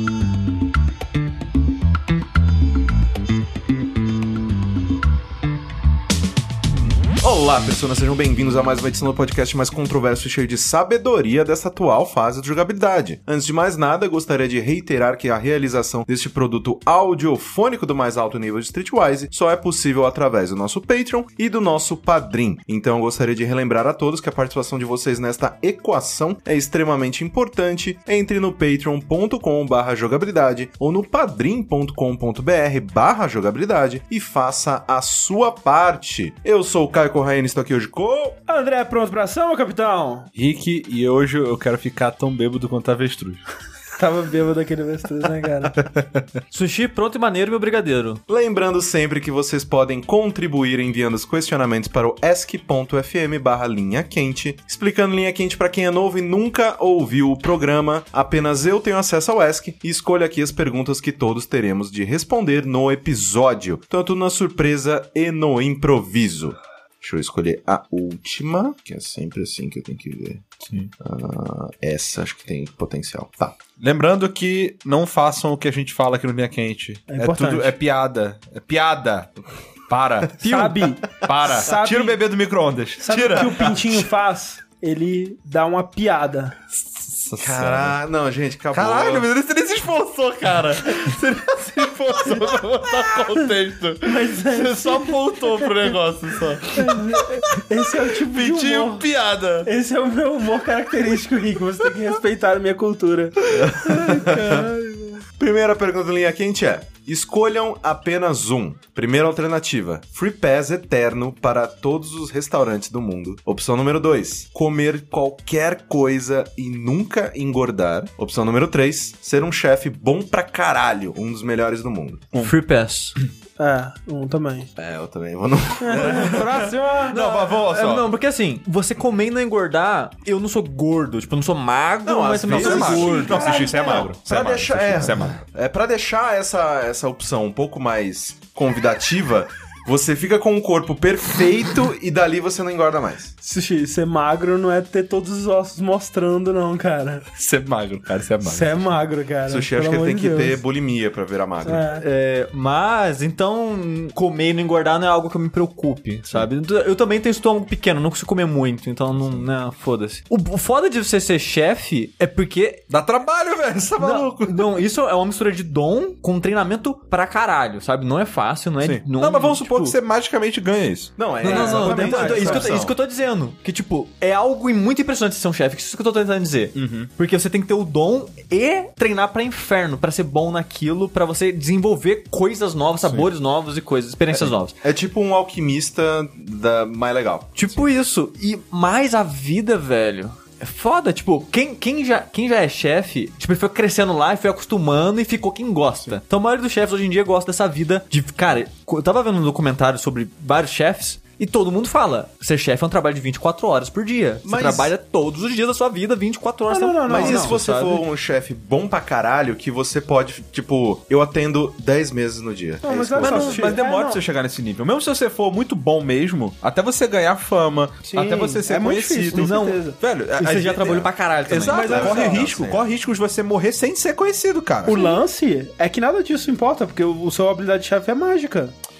Olá, pessoas, sejam bem-vindos a mais uma edição do podcast mais controverso e cheio de sabedoria dessa atual fase de jogabilidade. Antes de mais nada, gostaria de reiterar que a realização deste produto audiofônico do mais alto nível de Streetwise só é possível através do nosso Patreon e do nosso Padrim. Então, eu gostaria de relembrar a todos que a participação de vocês nesta equação é extremamente importante. Entre no patreon.com/barra jogabilidade ou no padrim.com.br/barra jogabilidade e faça a sua parte. Eu sou o Caio Corraine, estou aqui hoje com. André, pronto pra ação, meu capitão? Rick, e hoje eu quero ficar tão bêbado quanto a avestruz. Tava bêbado aquele avestruz, né, cara? Sushi pronto e maneiro, meu brigadeiro. Lembrando sempre que vocês podem contribuir enviando os questionamentos para o esc.fm barra linha quente, explicando linha quente para quem é novo e nunca ouviu o programa. Apenas eu tenho acesso ao ESC e escolho aqui as perguntas que todos teremos de responder no episódio, Então, tanto na surpresa e no improviso. Deixa eu escolher a última, que é sempre assim que eu tenho que ver. Sim. Ah, essa acho que tem potencial. Tá. Lembrando que não façam o que a gente fala aqui no Linha Quente. É importante. é piada. É piada. Para. Sabe, Para. Sabe- Tira o bebê do micro-ondas. sabe Tira. o que o pintinho faz? Ele dá uma piada. Nossa senhora. Caralho, não, gente, acabou. Caralho, mas você nem se esforçou, cara. Você nem se esforçou pra botar contexto. Você só apontou pro negócio só. Esse é o tipo de Pintinho, humor. piada. Esse é o meu humor característico, Rick. Você tem que respeitar a minha cultura. Primeira pergunta do linha quente é: escolham apenas um. Primeira alternativa: Free Pass eterno para todos os restaurantes do mundo. Opção número 2: comer qualquer coisa e nunca engordar. Opção número 3: ser um chefe bom pra caralho, um dos melhores do mundo. Free pass. É, um também. É, eu também vou no. Próxima! Não, mas vamos É, só. não, porque assim, você comer e não engordar, eu não sou gordo. Tipo, eu não sou magro, Não, às mas também vezes não sou sim, gordo. é Não, sushi, isso é magro. Isso Pra é magro. deixar- sushi, é. Isso é magro. É para deixar essa, essa opção um pouco mais convidativa, você fica com um corpo perfeito e dali você não engorda mais. Sushi, ser magro não é ter todos os ossos mostrando, não, cara. Isso é magro, cara. Isso é magro. Você é magro, cara. Sushi, pelo acho que ele amor tem de que Deus. ter bulimia pra virar magro. É. É, mas, então, comer e não engordar não é algo que eu me preocupe, sabe? Eu também tenho estômago pequeno, não consigo comer muito, então não, né, foda-se. O, o foda de você ser chefe é porque Dá trabalho, velho. Você tá Não, maluco. não, isso é uma mistura de dom com treinamento pra caralho, sabe? Não é fácil, não é. Sim. Não, mas vamos supor tipo- que você magicamente ganha isso. Não, é. Não, não, não, exatamente então, essa então, isso, que eu, opção. isso que eu tô dizendo. Que, tipo, é algo muito impressionante ser um chefe. que Isso que eu tô tentando dizer. Uhum. Porque você tem que ter o dom e treinar pra inferno, pra ser bom naquilo, pra você desenvolver coisas novas, sabores novos e coisas, experiências novas. É tipo um alquimista da mais legal. Tipo isso. E mais a vida, velho. É foda, tipo, quem, quem, já, quem já é chefe, tipo, ele foi crescendo lá e foi acostumando e ficou quem gosta. Então a maioria dos chefes hoje em dia gosta dessa vida de. Cara, eu tava vendo um documentário sobre vários chefes. E todo mundo fala, ser chefe é um trabalho de 24 horas por dia. Você Mas- trabalha todos os dias da sua vida, 24 horas. Ah, Não, tem- não, não, não, Mas e não, se você sabe? for um chefe bom pra caralho, que você pode, tipo, eu atendo 10 meses no dia. Não, É mas isso que eu olha Mas, faço. não, mas demora é, pra não. você chegar nesse nível. Mesmo se você for muito bom mesmo, até você ganhar fama, Sim, até você ser é muito conhecido. difícil, com não, certeza. velho, a- E a você gente- já trabalhou pra caralho também. Exato, Mas olha corre só, risco, sim. corre risco de você morrer sem ser conhecido, cara. O lance é que nada disso importa, porque o, o seu habilidade de chefe é mágica.